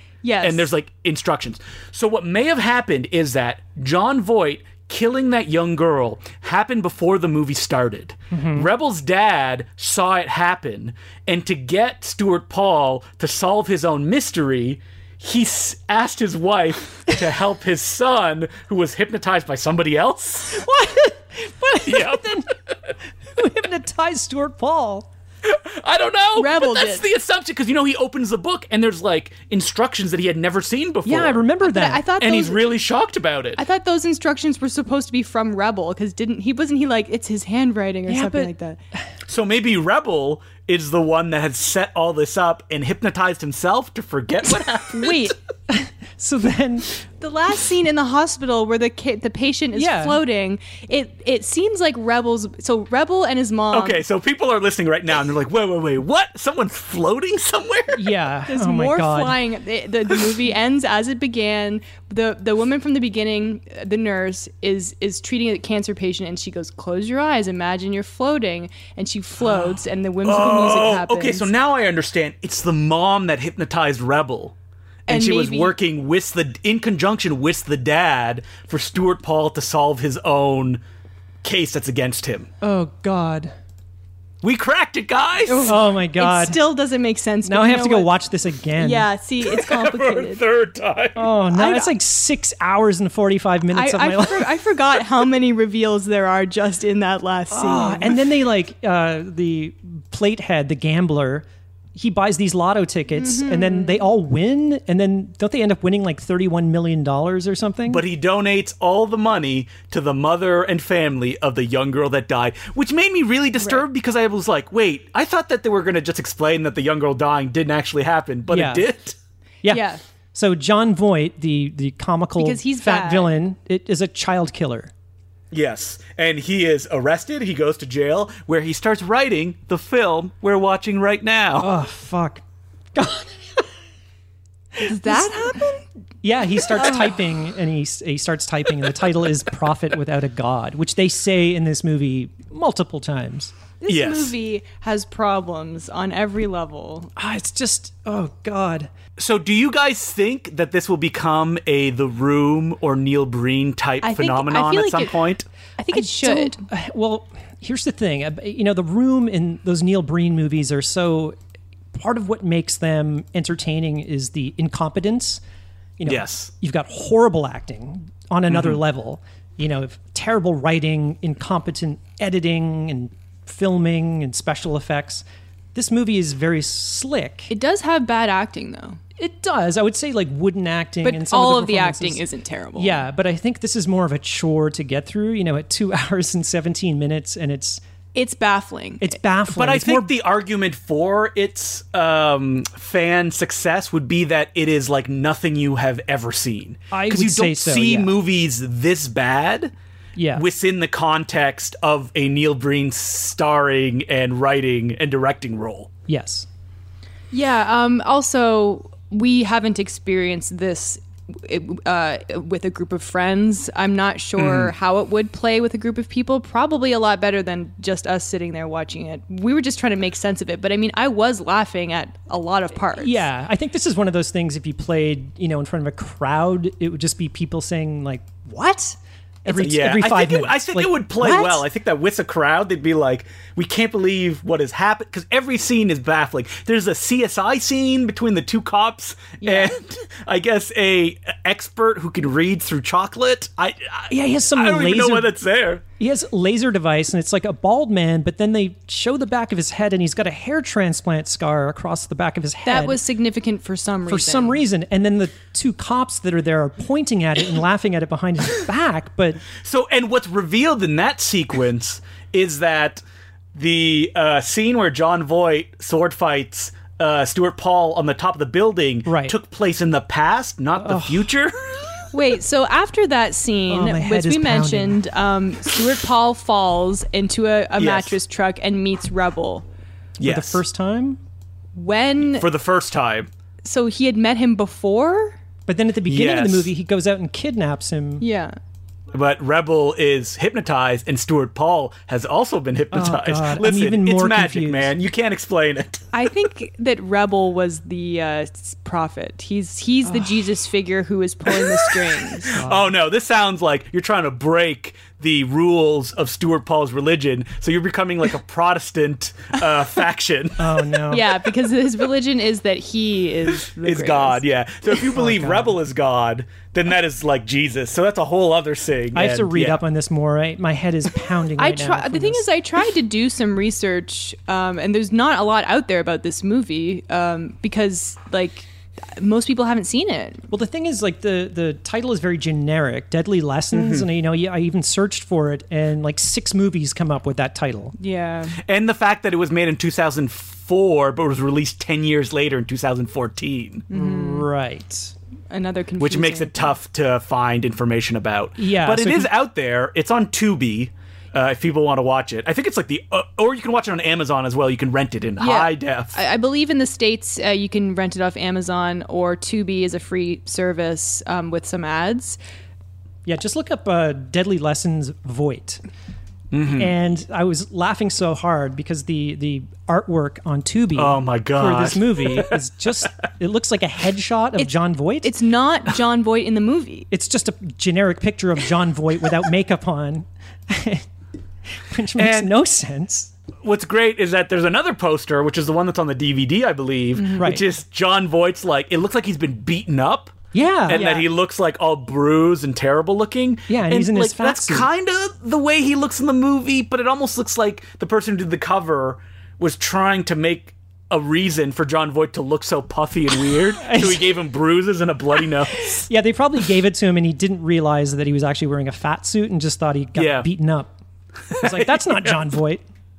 Yes, and there's like instructions. So, what may have happened is that John Voight killing that young girl happened before the movie started. Mm-hmm. Rebel's dad saw it happen, and to get Stuart Paul to solve his own mystery, he s- asked his wife to help his son, who was hypnotized by somebody else. What? What? Yep. then who hypnotized Stuart Paul? I don't know. Rebel but that's did. the assumption because you know he opens the book and there's like instructions that he had never seen before. Yeah, I remember But that. I thought And those, he's really shocked about it. I thought those instructions were supposed to be from Rebel because didn't he wasn't he like it's his handwriting or Yeah, something but- like that? So maybe Rebel is the one that had set all this up and hypnotized himself to forget what happened. Wait, so then the last scene in the hospital where the ki- the patient is Yeah. floating, it it seems like Rebel's so Rebel and his mom. Okay, so people are listening right now and they're like, wait, wait, wait, what? Someone's floating somewhere? yeah. There's oh my more god. flying. The, the, the movie ends as it began. the The woman from the beginning, uh, the nurse, is is treating a cancer patient, and she goes, "Close your eyes. Imagine you're floating." And she floats, and the whimsical music Oh, happens. okay, so now I understand. It's the mom that hypnotized Rebel. And, And she was maybe- working with the in conjunction with the dad for Stuart Paul to solve his own case that's against him. Oh god. We cracked it, guys. Oh my it god. still doesn't make sense. now but I you have to know go what? watch this again. Yeah, see, it's complicated. Third time. Oh no, I- it's like six hours and forty-five I, minutes of my I, life. for, I forgot how many reveals there are just in that last scene. Ah, and then they like uh, the platehead, the gambler. He buys these lotto tickets, and Mm-hmm. then they all win, and then don't they end up winning like thirty-one million dollars or something? But he donates all the money to the mother and family of the young girl that died, which made me really disturbed because I was like, wait, I thought that they were going to just explain that the young girl dying didn't actually happen, but Yeah. it did. yeah, yeah. So John Voight, the the comical Because he's fat bad. villain, it is a child killer. Yes, and he is arrested. He goes to jail, where he starts writing the film we're watching right now. Oh fuck. God. Does that happen? Yeah, he Oh. starts typing, and he s- he starts typing, and the title is "Prophet Without a God," which they say in this movie multiple times. This Yes. movie has problems on every level. Ah, it's just oh god. So, do you guys think that this will become a The Room or Neil Breen type I think- I phenomenon feel at like some it- point? I think it should. don't- uh, Well, here's the thing. Uh, You know, the room in those Neil Breen movies are so part of what makes them entertaining is the incompetence. You know, Yes. you've got horrible acting on another level. You know, if- terrible writing, incompetent editing and filming and special effects. This movie is very slick. It, It does have bad acting though, does. I would say like wooden acting and but some all of of the performances- acting isn't terrible. yeah, but I think this is more of a chore to get through. You know, at two hours and seventeen minutes, and it's it's baffling. it's baffling. Eh, But I It's think more- the argument for its um, fan success would be that it is like nothing you have ever seen. I you would say don't so, see yeah. movies this bad yeah. within the context of a Neil Breen starring and writing and directing role. yes. Yeah. Um, also, we haven't experienced this uh, with a group of friends. I'm not sure Mm-hmm. how it would play with a group of people. Probably a lot better than just us sitting there watching it. We were just trying to make sense of it. But I mean, I was laughing at a lot of parts. Yeah, I think this is one of those things. If you played, you know, in front of a crowd, it would just be people saying like, "What?" Every Yeah, every five I think, minutes. It, I think Like, it would play "What?" well. I think that with a crowd, they'd be like, "We can't believe what has happened." Because every scene is baffling. There's a CSI scene between the two cops, and I guess a expert who can read through chocolate. I, I Yeah, he has some I don't even know laser- why that's there. He has a laser device, and it's like a bald man, but then they show the back of his head, and he's got a hair transplant scar across the back of his head. That was significant for some for reason. some reason, and then the two cops that are there are pointing at it and laughing at it behind his back, but. So, and what's revealed in that sequence is that the uh, scene where John Voight sword fights uh, Stuart Paul on the top of the building Right. took place in the past, not the future. Wait, so after that scene, Oh, my head which is we pounding. mentioned, um, Stuart Paul falls into a, a Yes. mattress truck and meets Rebel. yes, the first time. When for the first time. so he had met him before? But then at the beginning of Yes. the movie, he goes out and kidnaps him. Yeah. But Rebel is hypnotized, and Stuart Paul has also been hypnotized. Oh, God, I'm Listen, even it's more magic, confused. man. You can't explain it. I think that Rebel was the uh, s- prophet. He's he's the Jesus figure who is pulling the strings. oh no, this sounds like you're trying to break the rules of Stuart Paul's religion, so you're becoming like a Protestant uh, faction. Oh no! yeah, because his religion is that he is the Is God, greatest. yeah. So if Oh, you believe Rebel is God, then that is like Jesus. So that's a whole other thing. I have to and, read yeah. up on this more. I, my head is pounding. I Right now try. from The thing this. is, I tried to do some research, um, and there's not a lot out there about this movie um, because, like, most people haven't seen it. well, the thing is, like the the title is very generic, "Deadly Mm-hmm. Lessons," and you know, yeah, I even searched for it, and like six movies come up with that title. Yeah, and the fact that it was made in 2004, but was released 10 years later in 2014. Mm-hmm. Right. another confusing. which makes it tough to find information about. Yeah, but so it if is you- out there. It's on Tubi. Uh, if people want to watch it, I think it's like the, uh, or you can watch it on Amazon as well. You can rent it in high def. I, I believe in the states uh, you can rent it off Amazon or Tubi is a free service um, with some ads. Yeah, just look up uh, "Deadly Lessons" Voight. Mm-hmm. And I was laughing so hard because the the artwork on Tubi Oh, my for this God. movie is just it looks like a headshot of John Voight. It's not John Voight in the movie. it's just a generic picture of John Voight without makeup on, which makes And- no sense. What's great is that there's another poster, which is the one that's on the DVD, I believe, Mm-hmm. Right. which is John Voight's. Like it looks like he's been beaten up. Yeah. and Yeah. that he looks like all bruised and terrible looking. Yeah, and he's in like, his fat That's suit. kind of the way he looks in the movie, but it almost looks like the person who did the cover was trying to make a reason for John Voight to look so puffy and weird. so he gave him bruises and a bloody nose. Yeah, they probably gave it to him and he didn't realize that he was actually wearing a fat suit and just thought he got Yeah. beaten up. He's like, that's not John Voight.